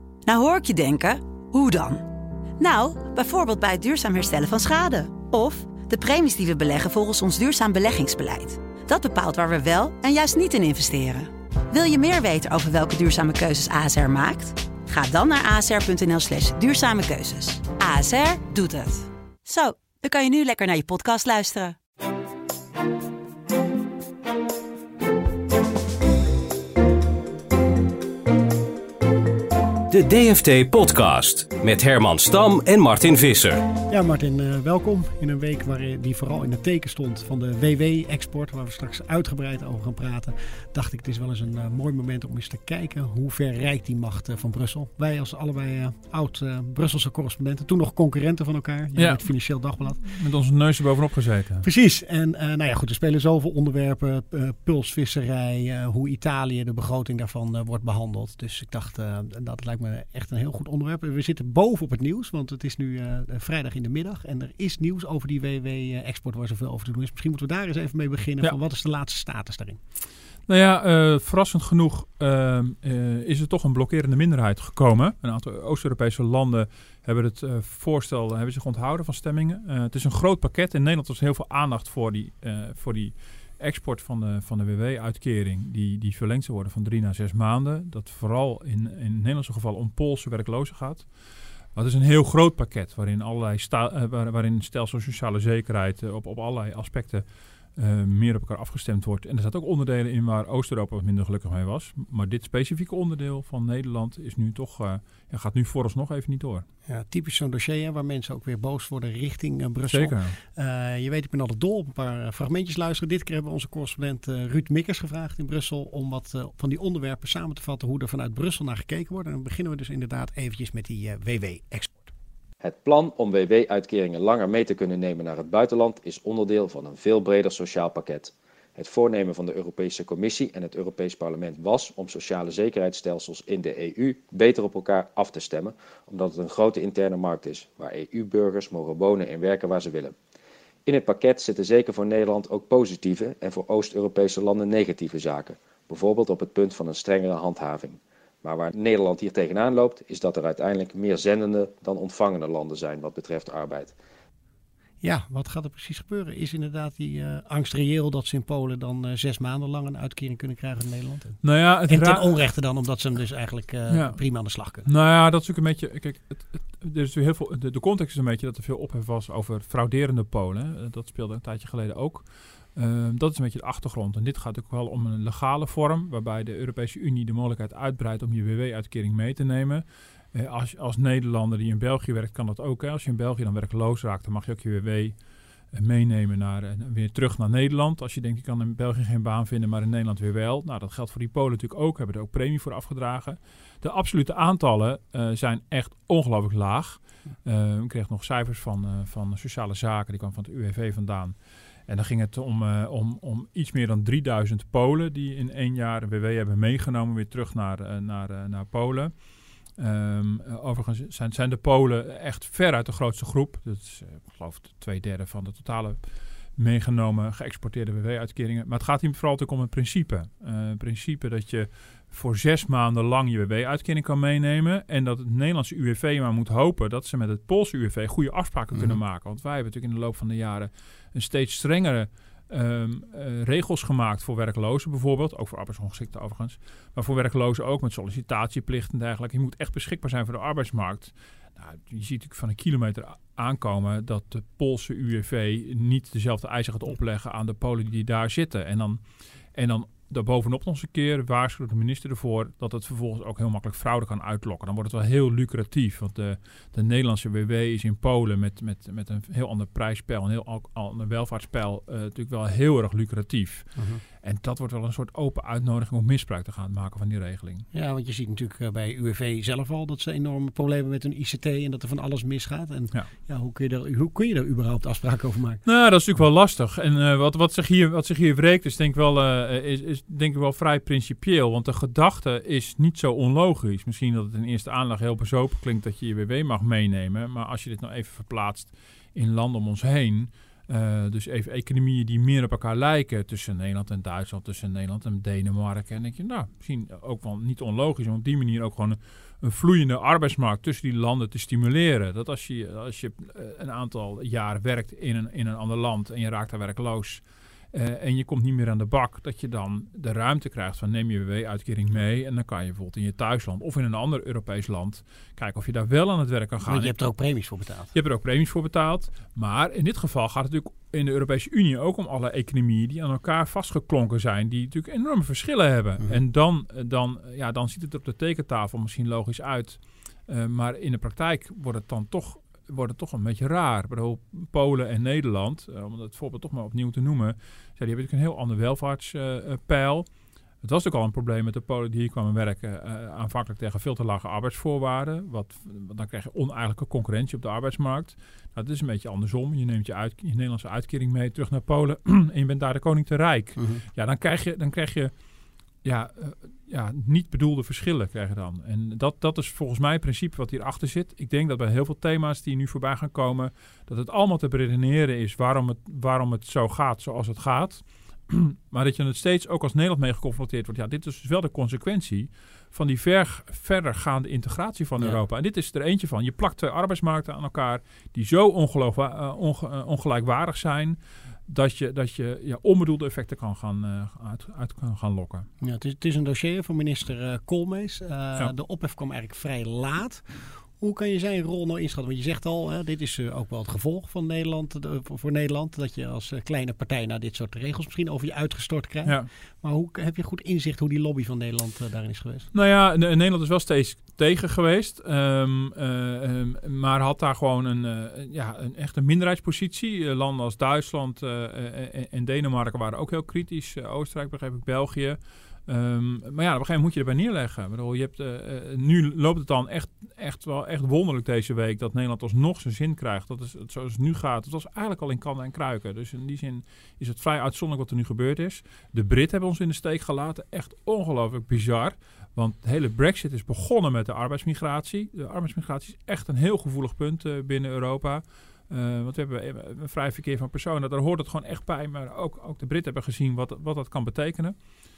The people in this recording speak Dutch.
Nou hoor ik je denken, hoe dan? Nou, bijvoorbeeld bij het duurzaam herstellen van schade. Of de premies die we beleggen volgens ons duurzaam beleggingsbeleid. Dat bepaalt waar we wel en juist niet in investeren. Wil je meer weten over welke duurzame keuzes ASR maakt? Ga dan naar asr.nl slash duurzame keuzes. ASR doet het. Zo, dan kan je nu lekker naar je podcast luisteren. De DFT Podcast met Herman Stam en Martin Visser. Ja, Martin, uh, welkom in een week waar, die vooral in het teken stond van de WW-export, waar we straks uitgebreid over gaan praten. Dacht ik, het is wel eens een uh, mooi moment om eens te kijken hoe ver reikt die macht uh, van Brussel. Wij als allebei oud Brusselse correspondenten, toen nog concurrenten van elkaar, ja. het Financieel Dagblad. Met onze neusje bovenop gezeten. Precies. En nou ja, goed, er spelen zoveel onderwerpen, pulsvisserij, hoe Italië, de begroting daarvan wordt behandeld. Dus ik dacht, dat lijkt me echt een heel goed onderwerp. We zitten boven op het nieuws, want het is nu uh, vrijdag in de middag. En er is nieuws over die WW-export waar zoveel over te doen is. Misschien moeten we daar eens even mee beginnen. Ja. Van wat is de laatste status daarin? Nou ja, uh, verrassend genoeg uh, is er toch een blokkerende minderheid gekomen. Een aantal Oost-Europese landen hebben het voorstel hebben zich onthouden van stemmingen. het is een groot pakket. In Nederland was heel veel aandacht voor die, voor die export van de, van de WW-uitkering, die, die verlengd zou worden van drie naar zes maanden. Dat vooral in, in het Nederlandse geval om Poolse werklozen gaat. Het is een heel groot pakket waarin, allerlei sta, uh, waarin stelsel sociale zekerheid uh, op, op allerlei aspecten uh, meer op elkaar afgestemd wordt. En er zaten ook onderdelen in waar Oost-Europa wat minder gelukkig mee was. Maar dit specifieke onderdeel van Nederland is nu toch, uh, ja, gaat nu vooralsnog even niet door. Ja, typisch zo'n dossier hè, waar mensen ook weer boos worden richting uh, Brussel. Zeker. je weet, ik ben altijd dol op een paar fragmentjes luisteren. Dit keer hebben we onze correspondent Ruud Mikkers gevraagd in Brussel om wat van die onderwerpen samen te vatten hoe er vanuit Brussel naar gekeken wordt. En dan beginnen we dus inderdaad eventjes met die WW-export. Het plan om WW-uitkeringen langer mee te kunnen nemen naar het buitenland is onderdeel van een veel breder sociaal pakket. Het voornemen van de Europese Commissie en het Europees Parlement was om sociale zekerheidsstelsels in de EU beter op elkaar af te stemmen, omdat het een grote interne markt is, waar EU-burgers mogen wonen en werken waar ze willen. In het pakket zitten zeker voor Nederland ook positieve en voor Oost-Europese landen negatieve zaken, bijvoorbeeld op het punt van een strengere handhaving. Maar waar Nederland hier tegenaan loopt, is dat er uiteindelijk meer zendende dan ontvangende landen zijn wat betreft arbeid. Ja, wat gaat er precies gebeuren? Is inderdaad die uh, angst reëel dat ze in Polen dan uh, zes maanden lang een uitkering kunnen krijgen in Nederland? Nou ja, het en ten onrechte dan, omdat ze hem dus eigenlijk uh, ja. prima aan de slag kunnen. Nou ja, dat is ook een beetje. Kijk, het, het, er is heel veel, de, de, context is een beetje dat er veel ophef was over frauderende Polen. Dat speelde een tijdje geleden ook. Uh, dat is een beetje de achtergrond. En dit gaat ook wel om een legale vorm, waarbij de Europese Unie de mogelijkheid uitbreidt om je WW-uitkering mee te nemen. Uh, als, als Nederlander die in België werkt, kan dat ook. Hè. Als je in België dan werkloos raakt, dan mag je ook je WW uh, meenemen naar, weer terug naar Nederland. Als je denkt, ik kan in België geen baan vinden, maar in Nederland weer wel. Nou, dat geldt voor die Polen natuurlijk ook. Hebben er ook premie voor afgedragen. De absolute aantallen zijn echt ongelooflijk laag. ik kreeg nog cijfers van, van sociale zaken, die kwam van het UWV vandaan. En dan ging het om, uh, om, om iets meer dan 3000 Polen die in één jaar WW hebben meegenomen weer terug naar, uh, naar, uh, naar Polen. Um, overigens zijn, zijn de Polen echt veruit de grootste groep. Dat is, ik geloof, twee derde van de totale meegenomen geëxporteerde WW-uitkeringen. Maar het gaat hier vooral ook om een principe. Een principe dat je voor zes maanden lang je WW-uitkering kan meenemen. En dat het Nederlandse UWV maar moet hopen dat ze met het Poolse UWV goede afspraken kunnen maken. Want wij hebben natuurlijk in de loop van de jaren een steeds strengere um, uh, regels gemaakt voor werklozen bijvoorbeeld. Ook voor arbeidsongeschikten overigens. Maar voor werklozen ook met sollicitatieplicht en dergelijke. Je moet echt beschikbaar zijn voor de arbeidsmarkt. Nou, je ziet van een kilometer aankomen dat de Poolse UWV niet dezelfde eisen gaat opleggen aan de Polen die daar zitten. En dan, en dan daarbovenop nog eens een keer waarschuwt de minister ervoor dat het vervolgens ook heel makkelijk fraude kan uitlokken. Dan wordt het wel heel lucratief, want de, de Nederlandse WW is in Polen met, met, met een heel ander prijsspel, een heel ander welvaartsspel, uh, natuurlijk wel heel erg lucratief. -huh. En dat wordt wel een soort open uitnodiging om misbruik te gaan maken van die regeling. Ja, want je ziet natuurlijk uh, bij UWV zelf al dat ze enorme problemen met hun ICT en dat er van alles misgaat. En ja. ja hoe, kun je er, hoe kun je er überhaupt afspraken over maken? Nou, dat is natuurlijk wel lastig. En uh, wat, wat, zich hier, wat zich hier wreekt is denk ik wel, uh, is, is denk ik wel vrij principieel. Want de gedachte is niet zo onlogisch. Misschien dat het in eerste aanleg heel bezopen klinkt dat je je WW mag meenemen. Maar als je dit nou even verplaatst in landen om ons heen... Uh, dus even economieën die meer op elkaar lijken tussen Nederland en Duitsland, tussen Nederland en Denemarken. En denk je, nou, misschien ook wel niet onlogisch om op die manier ook gewoon een, een vloeiende arbeidsmarkt tussen die landen te stimuleren. Dat als je, als je een aantal jaren werkt in een, in een ander land en je raakt daar werkloos, uh, en je komt niet meer aan de bak, dat je dan de ruimte krijgt van neem je WW-uitkering mee en dan kan je bijvoorbeeld in je thuisland of in een ander Europees land kijken of je daar wel aan het werk kan gaan. Want je hebt er ook premies voor betaald. Je hebt er ook premies voor betaald, maar in dit geval gaat het natuurlijk in de Europese Unie ook om alle economieën die aan elkaar vastgeklonken zijn, die natuurlijk enorme verschillen hebben. Mhm. En dan, dan, ja, dan ziet het op de tekentafel misschien logisch uit. Uh, maar in de praktijk wordt het dan toch wordt het toch een beetje raar. Bijvoorbeeld Polen en Nederland, uh, om het voorbeeld toch maar opnieuw te noemen, die hebben natuurlijk een heel ander welvaartspeil. het was ook al een probleem met de Polen die hier kwamen werken, uh, aanvankelijk tegen veel te lage arbeidsvoorwaarden. Wat, dan krijg je oneigenlijke concurrentie op de arbeidsmarkt. Nou, dat is een beetje andersom. Je neemt je, uit, je Nederlandse uitkering mee terug naar Polen en je bent daar de koning te rijk. Mhm. Ja, dan krijg je, dan krijg je ja, uh, ja, niet bedoelde verschillen krijgen dan. En dat, dat is volgens mij het principe wat hierachter zit. Ik denk dat bij heel veel thema's die nu voorbij gaan komen, dat het allemaal te beredeneren is waarom het, waarom het zo gaat zoals het gaat. maar dat je het steeds ook als Nederland mee geconfronteerd wordt. Ja, dit is dus wel de consequentie van die ver, verdergaande integratie van Europa. En dit is er eentje van. Je plakt twee arbeidsmarkten aan elkaar die zo ongelooflijk uh, ongelijkwaardig zijn dat je, dat je ja, onbedoelde effecten kan gaan, uh, uit, uit kan gaan lokken. Ja, het, is, het is een dossier van minister uh, Koolmees. Uh, De ophef kwam eigenlijk vrij laat. Hoe kan je zijn rol nou inschatten? Want je zegt al, hè, dit is ook wel het gevolg van Nederland, voor Nederland. Dat je als kleine partij naar dit soort regels misschien over je uitgestort krijgt. Ja. Maar hoe heb je goed inzicht hoe die lobby van Nederland daarin is geweest? Nou ja, Nederland is wel steeds tegen geweest. Um, maar had daar gewoon een, uh, ja, een echte minderheidspositie. Landen als Duitsland en Denemarken waren ook heel kritisch. Oostenrijk, begreep ik, België. Um, maar ja, op een gegeven moment moet je erbij neerleggen. Je hebt, uh, nu loopt het dan echt, echt wel echt wonderlijk deze week dat Nederland alsnog zijn zin krijgt. Dat is zoals het nu gaat. Het was eigenlijk al in kannen en kruiken. Dus in die zin is het vrij uitzonderlijk wat er nu gebeurd is. De Britten hebben ons in de steek gelaten. Echt ongelooflijk bizar. Want de hele Brexit is begonnen met de arbeidsmigratie. De arbeidsmigratie is echt een heel gevoelig punt uh, binnen Europa. Want we hebben een vrij verkeer van personen. Daar hoort het gewoon echt bij. Maar ook, ook de Britten hebben gezien wat, wat dat kan betekenen.